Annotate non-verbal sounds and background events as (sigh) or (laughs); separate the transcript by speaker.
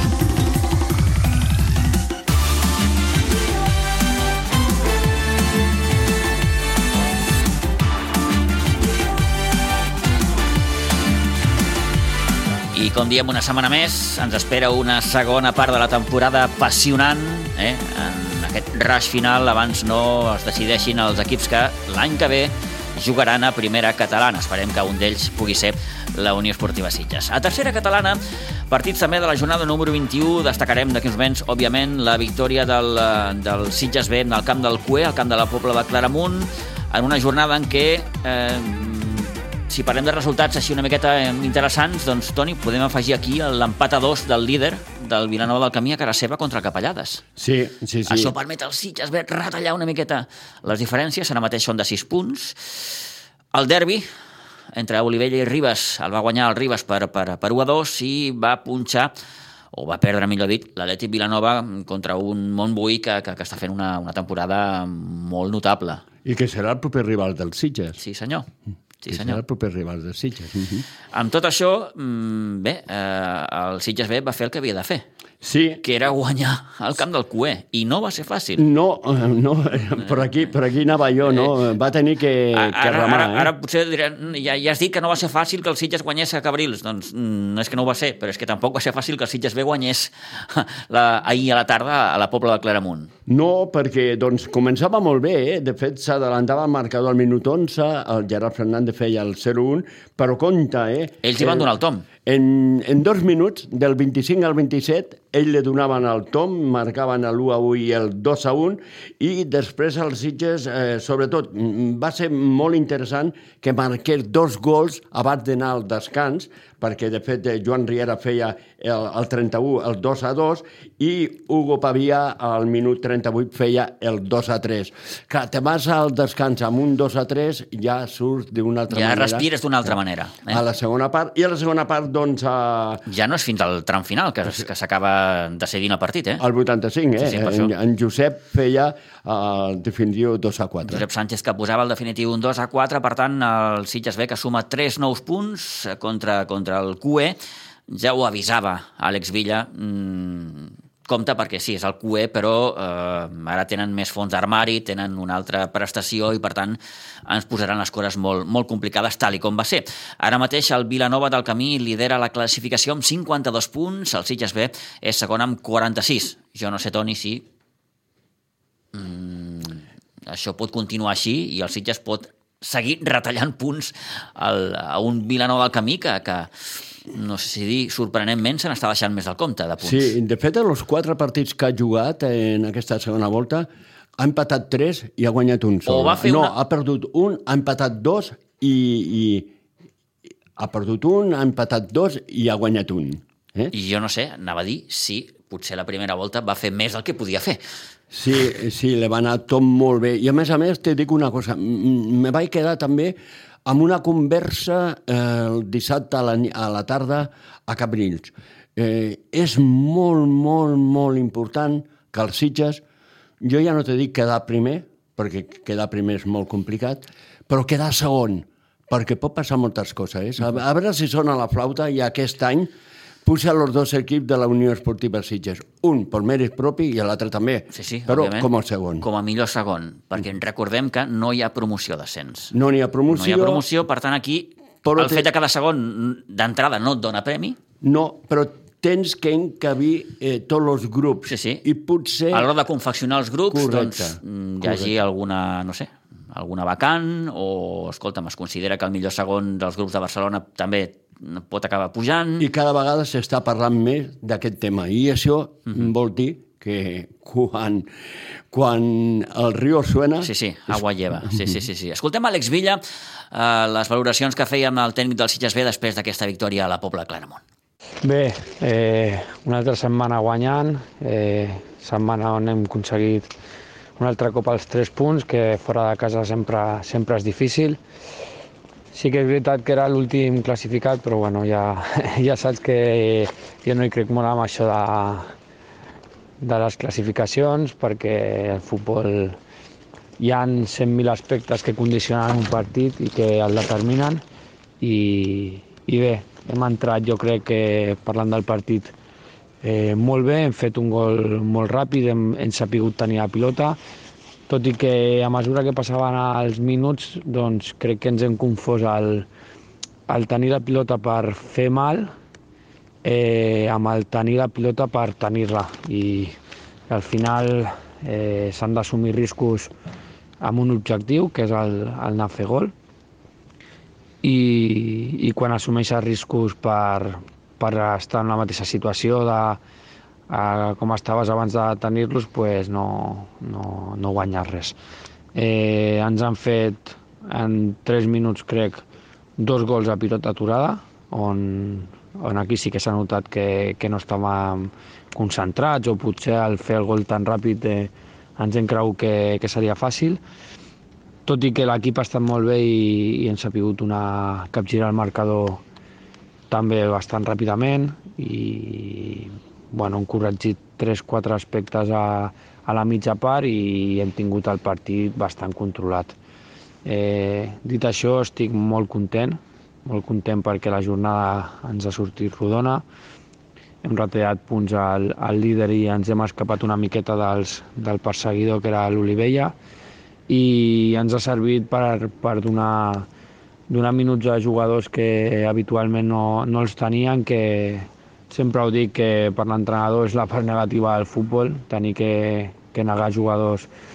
Speaker 1: I com diem, una setmana més, ens espera una segona part de la temporada apassionant, eh? en aquest rush final, abans no es decideixin els equips que l'any que ve jugaran a primera catalana. Esperem que un d'ells pugui ser la Unió Esportiva Sitges. A tercera catalana, partits també de la jornada número 21, destacarem d'aquí uns moments, òbviament, la victòria del, del Sitges B al camp del Cué, al camp de la Pobla de Claramunt, en una jornada en què eh, si parlem de resultats així una miqueta eh, interessants, doncs, Toni, podem afegir aquí l'empat a dos del líder del Vilanova del Camí a cara seva contra Capellades.
Speaker 2: Sí, sí, sí.
Speaker 1: Això permet als Sitges retallar una miqueta les diferències, ara mateix són de 6 punts. El derbi entre Olivella i Ribes el va guanyar el Ribes per, per, per 1 a 2 i va punxar o va perdre, millor dit, l'Atlètic Vilanova contra un Montbui que, que, que està fent una, una temporada molt notable.
Speaker 2: I que serà el proper rival dels Sitges.
Speaker 1: Sí, senyor. Sí,
Speaker 2: que
Speaker 1: senyor.
Speaker 2: serà el proper rival dels Sitges. Uh -huh.
Speaker 1: Amb tot això, mm, bé, eh, el Sitges B va fer el que havia de fer,
Speaker 2: Sí,
Speaker 1: que era guanyar al camp del Cué, i no va ser fàcil.
Speaker 2: no, eh, no, per aquí, per aquí anava jo, no? Va tenir que, que
Speaker 1: ara,
Speaker 2: remar,
Speaker 1: ara,
Speaker 2: eh?
Speaker 1: ara potser diran, ja, ja has dit que no va ser fàcil que el Sitges guanyés a Cabrils. Doncs mm, no és que no ho va ser, però és que tampoc va ser fàcil que el Sitges B guanyés (laughs) la, ahir a la tarda a la Pobla de Claramunt.
Speaker 2: No, perquè doncs, començava molt bé, eh? de fet s'adelantava el marcador al minut 11, el Gerard Fernández feia el 0-1, però compte, eh?
Speaker 1: Ells hi van donar el tom.
Speaker 2: En, en dos minuts, del 25 al 27, ell li donaven el tom, marcaven l'1 a 1 i el 2 a 1, i després els Sitges, eh, sobretot, mm, va ser molt interessant que marqués dos gols abans d'anar al descans, perquè de fet eh, Joan Riera feia el, el 31, el 2 a 2, i Hugo Pavia al minut 38 feia el 2 a 3. Clar, te vas al descans amb un 2 a 3, ja surts d'una altra
Speaker 1: Ja
Speaker 2: manera.
Speaker 1: respires d'una altra manera. Eh?
Speaker 2: A la segona part, i a la segona part, doncs, a,
Speaker 1: Ja no és fins al tram final que, que s'acaba decidint el partit, eh?
Speaker 2: al 85, eh?
Speaker 1: Sí, sí,
Speaker 2: en, en Josep feia eh, el definitiu 2 a 4.
Speaker 1: Josep Sánchez que posava el definitiu un 2 a 4, per tant, el Sitges B que suma 3 nous punts contra, contra el QE. Ja ho avisava Àlex Villa, mm, compte perquè sí, és el QE, però eh, ara tenen més fons d'armari, tenen una altra prestació i, per tant, ens posaran les coses molt, molt complicades, tal i com va ser. Ara mateix el Vilanova del Camí lidera la classificació amb 52 punts, el Sitges B és segon amb 46. Jo no sé, Toni, si això pot continuar així i el Sitges pot seguir retallant punts al, a un Vilanova del camí que, que no sé si dir, sorprenentment se n'està deixant més del compte de punts.
Speaker 2: Sí, de fet, en els quatre partits que ha jugat en aquesta segona volta, ha empatat tres i ha guanyat un sol. No,
Speaker 1: una-
Speaker 2: ha perdut un, ha empatat dos i, i ha perdut un, ha empatat dos i ha guanyat un. Eh?
Speaker 1: I jo no sé, anava a dir si potser la primera volta va fer més del que podia fer.
Speaker 2: Sí, sí, le va anar tot molt bé. I a més a més, te dic una cosa, me vaig quedar també amb una conversa eh, el dissabte a la, a la tarda a Cabrils. Eh, és molt, molt, molt important que els Sitges, jo ja no te dic quedar primer, perquè quedar primer és molt complicat, però quedar segon, perquè pot passar moltes coses. Eh? A veure si sona la flauta i aquest any puja els dos equips de la Unió Esportiva Sitges. Un per mèrit propi i l'altre també,
Speaker 1: Sí, sí,
Speaker 2: però
Speaker 1: òbviament.
Speaker 2: com a segon.
Speaker 1: Com a millor segon, perquè recordem que no hi ha promoció d'ascens.
Speaker 2: No n'hi ha
Speaker 1: No
Speaker 2: promoció,
Speaker 1: hi ha promoció, per tant, aquí
Speaker 2: Però
Speaker 1: el fet de cada segon d'entrada no et dona premi,
Speaker 2: no, però tens que encabir eh, tots els grups.
Speaker 1: Sí, sí.
Speaker 2: I potser...
Speaker 1: a l'hora de confeccionar els grups,
Speaker 2: Correcte,
Speaker 1: doncs mm, hi hagi
Speaker 2: correcte.
Speaker 1: alguna, no sé, alguna vacant, o, escolta'm, es considera que el millor segon dels grups de Barcelona també pot acabar pujant.
Speaker 2: I cada vegada s'està parlant més d'aquest tema. I això
Speaker 1: Mhm.
Speaker 2: vol dir que quan, quan el riu suena...
Speaker 1: Sí, sí, agua lleva. Sí, sí, sí, sí. Escoltem Àlex Villa, eh, les valoracions que feia amb el tècnic del Sitges B després d'aquesta victòria a la Pobla Claramunt.
Speaker 3: Bé, eh, una altra setmana guanyant, eh, setmana on hem aconseguit un altre cop els tres punts, que fora de casa sempre, sempre és difícil. Sí que és veritat que era l'últim classificat, però bueno, ja, (laughs) ja saps que jo no hi crec molt amb això de, de les classificacions, perquè el futbol hi ha 100.000 aspectes que condicionen un partit i que el determinen. I, i bé, hem entrat jo crec que parlant del partit eh, molt bé, hem fet un gol molt ràpid, hem, hem sapigut tenir la pilota, tot i que a mesura que passaven els minuts doncs crec que ens hem confós el, el tenir la pilota per fer mal eh, amb el tenir la pilota per tenir-la. I al final eh, s'han d'assumir riscos amb un objectiu, que és el, el anar a fer gol, i, i quan assumeixes riscos per, per estar en la mateixa situació de a, com estaves abans de tenir-los, pues no, no, no guanyes res. Eh, ens han fet en 3 minuts, crec, dos gols a pilota aturada, on, on aquí sí que s'ha notat que, que no estàvem concentrats o potser al fer el gol tan ràpid eh, ens hem cregut que, que seria fàcil tot i que l'equip ha estat molt bé i, i ens ha pogut una capgirar el marcador també bastant ràpidament i bueno, hem corregit 3-4 aspectes a, a la mitja part i hem tingut el partit bastant controlat. Eh, dit això, estic molt content, molt content perquè la jornada ens ha sortit rodona, hem retallat punts al, al líder i ens hem escapat una miqueta dels, del perseguidor que era l'Olivella i ens ha servit per, per donar, donar minuts a jugadors que habitualment no, no els tenien, que sempre ho dic que per l'entrenador és la part negativa del futbol, tenir que, que negar jugadors